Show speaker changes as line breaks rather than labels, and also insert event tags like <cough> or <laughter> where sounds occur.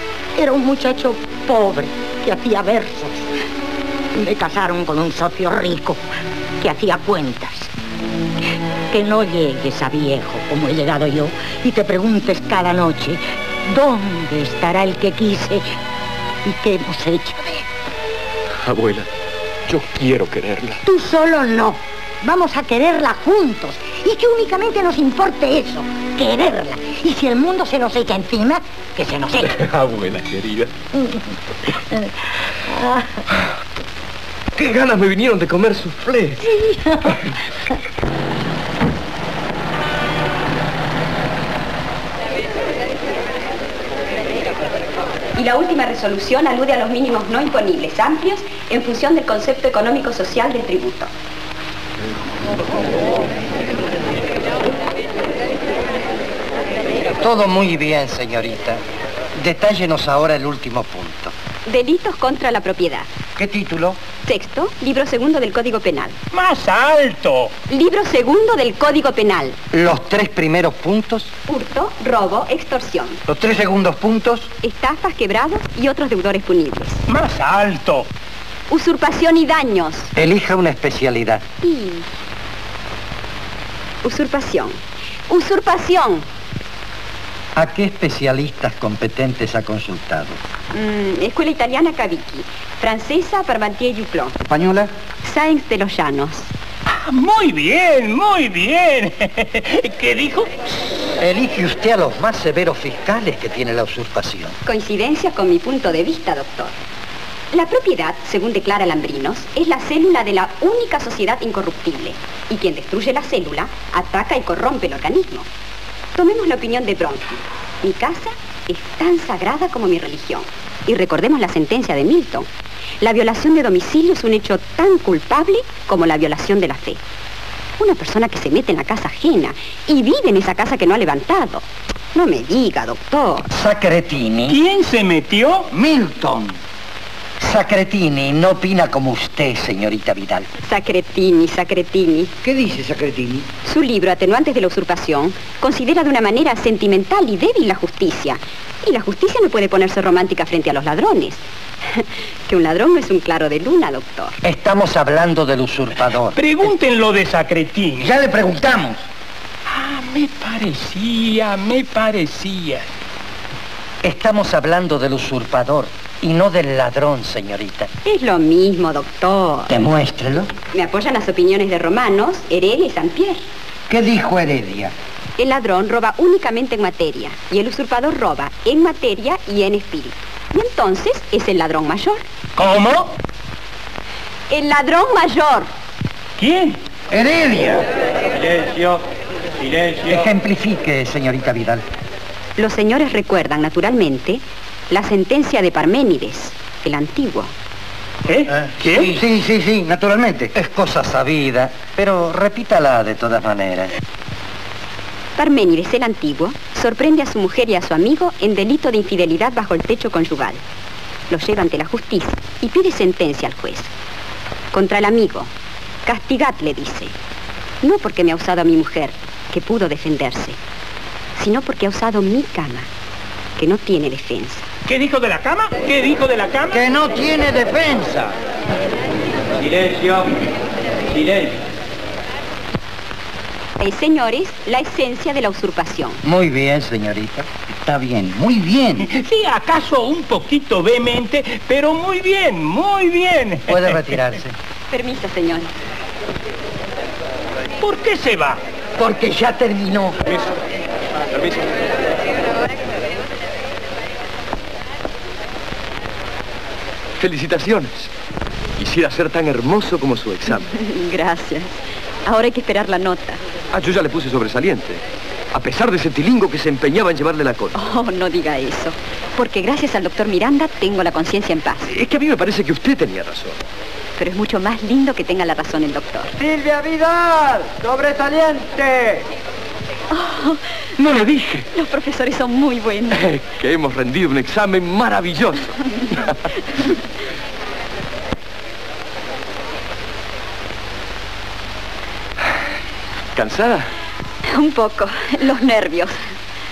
Era un muchacho pobre que hacía versos. Me casaron con un socio rico que hacía cuentas. Que no llegues a viejo como he llegado yo y te preguntes cada noche dónde estará el que quise y qué hemos hecho de él.
Abuela, yo quiero quererla.
Tú solo no. Vamos a quererla juntos. Y que únicamente nos importe eso, quererla. Y si el mundo se nos echa encima, que se nos eche. <laughs>
Abuela querida. <laughs> Qué ganas me vinieron de comer soufflé.
Y la última resolución alude a los mínimos no imponibles, amplios, en función del concepto económico-social del tributo.
Todo muy bien, señorita. Detállenos ahora el último punto.
Delitos contra la propiedad.
¿Qué título?
Texto, libro segundo del Código Penal.
¡Más alto!
Libro segundo del Código Penal.
Los tres primeros puntos.
Hurto, robo, extorsión.
Los tres segundos puntos.
Estafas, quebrados y otros deudores punibles.
¡Más alto!
Usurpación y daños.
Elija una especialidad.
Y... Usurpación. Usurpación.
¿A qué especialistas competentes ha consultado?
Mm, escuela italiana Cavicchi. Francesa Parmentier Duclos.
¿Española?
Sáenz de los Llanos.
Ah, muy bien, muy bien. <laughs> ¿Qué dijo?
Elige usted a los más severos fiscales que tiene la usurpación.
Coincidencia con mi punto de vista, doctor. La propiedad, según declara Lambrinos, es la célula de la única sociedad incorruptible. Y quien destruye la célula, ataca y corrompe el organismo. Tomemos la opinión de Bronte. Mi casa es tan sagrada como mi religión. Y recordemos la sentencia de Milton. La violación de domicilio es un hecho tan culpable como la violación de la fe. Una persona que se mete en la casa ajena y vive en esa casa que no ha levantado. No me diga, doctor.
Sacretini.
¿Quién se metió?
Milton. Sacretini no opina como usted, señorita Vidal.
Sacretini, Sacretini.
¿Qué dice Sacretini?
Su libro, Atenuantes de la Usurpación, considera de una manera sentimental y débil la justicia. Y la justicia no puede ponerse romántica frente a los ladrones. <laughs> que un ladrón no es un claro de luna, doctor.
Estamos hablando del usurpador.
Pregúntenlo de Sacretini.
Ya le preguntamos.
Ah, me parecía, me parecía.
Estamos hablando del usurpador y no del ladrón, señorita.
Es lo mismo, doctor.
Demuéstrelo.
Me apoyan las opiniones de Romanos, Heredia y Pierre.
¿Qué dijo Heredia?
El ladrón roba únicamente en materia y el usurpador roba en materia y en espíritu. Y entonces es el ladrón mayor.
¿Cómo?
El ladrón mayor.
¿Quién?
Heredia.
Silencio, silencio.
Ejemplifique, señorita Vidal.
Los señores recuerdan, naturalmente, la sentencia de Parménides, el antiguo.
¿Eh?
¿Qué? Sí, sí, sí, sí, naturalmente. Es cosa sabida, pero repítala de todas maneras.
Parménides el Antiguo sorprende a su mujer y a su amigo en delito de infidelidad bajo el techo conyugal. Lo lleva ante la justicia y pide sentencia al juez. Contra el amigo, castigad, le dice. No porque me ha usado a mi mujer, que pudo defenderse, sino porque ha usado mi cama, que no tiene defensa.
¿Qué dijo de la cama? ¿Qué dijo de la cama?
Que no tiene defensa.
Silencio, silencio.
Eh, señores, la esencia de la usurpación.
Muy bien, señorita. Está bien, muy bien. <laughs>
Sí, acaso un poquito vehemente, pero muy bien, muy bien.
Puede <laughs> retirarse.
Permiso, señor.
¿Por qué se va?
Porque ya terminó.
Permiso. Permiso. Felicitaciones. Quisiera ser tan hermoso como su examen. <laughs>
Gracias. Ahora hay que esperar la nota.
Ah, yo ya le puse sobresaliente. A pesar de ese tilingo que se empeñaba en llevarle la cola.
Oh, no diga eso. Porque gracias al doctor Miranda tengo la conciencia en paz.
Es que a mí me parece que usted tenía razón.
Pero es mucho más lindo que tenga la razón el doctor.
Silvia Vidal, sobresaliente.
Oh,
No le dije.
los profesores son muy buenos.
que hemos rendido un examen maravilloso. <laughs> ¿Cansada?
Un poco. Los nervios.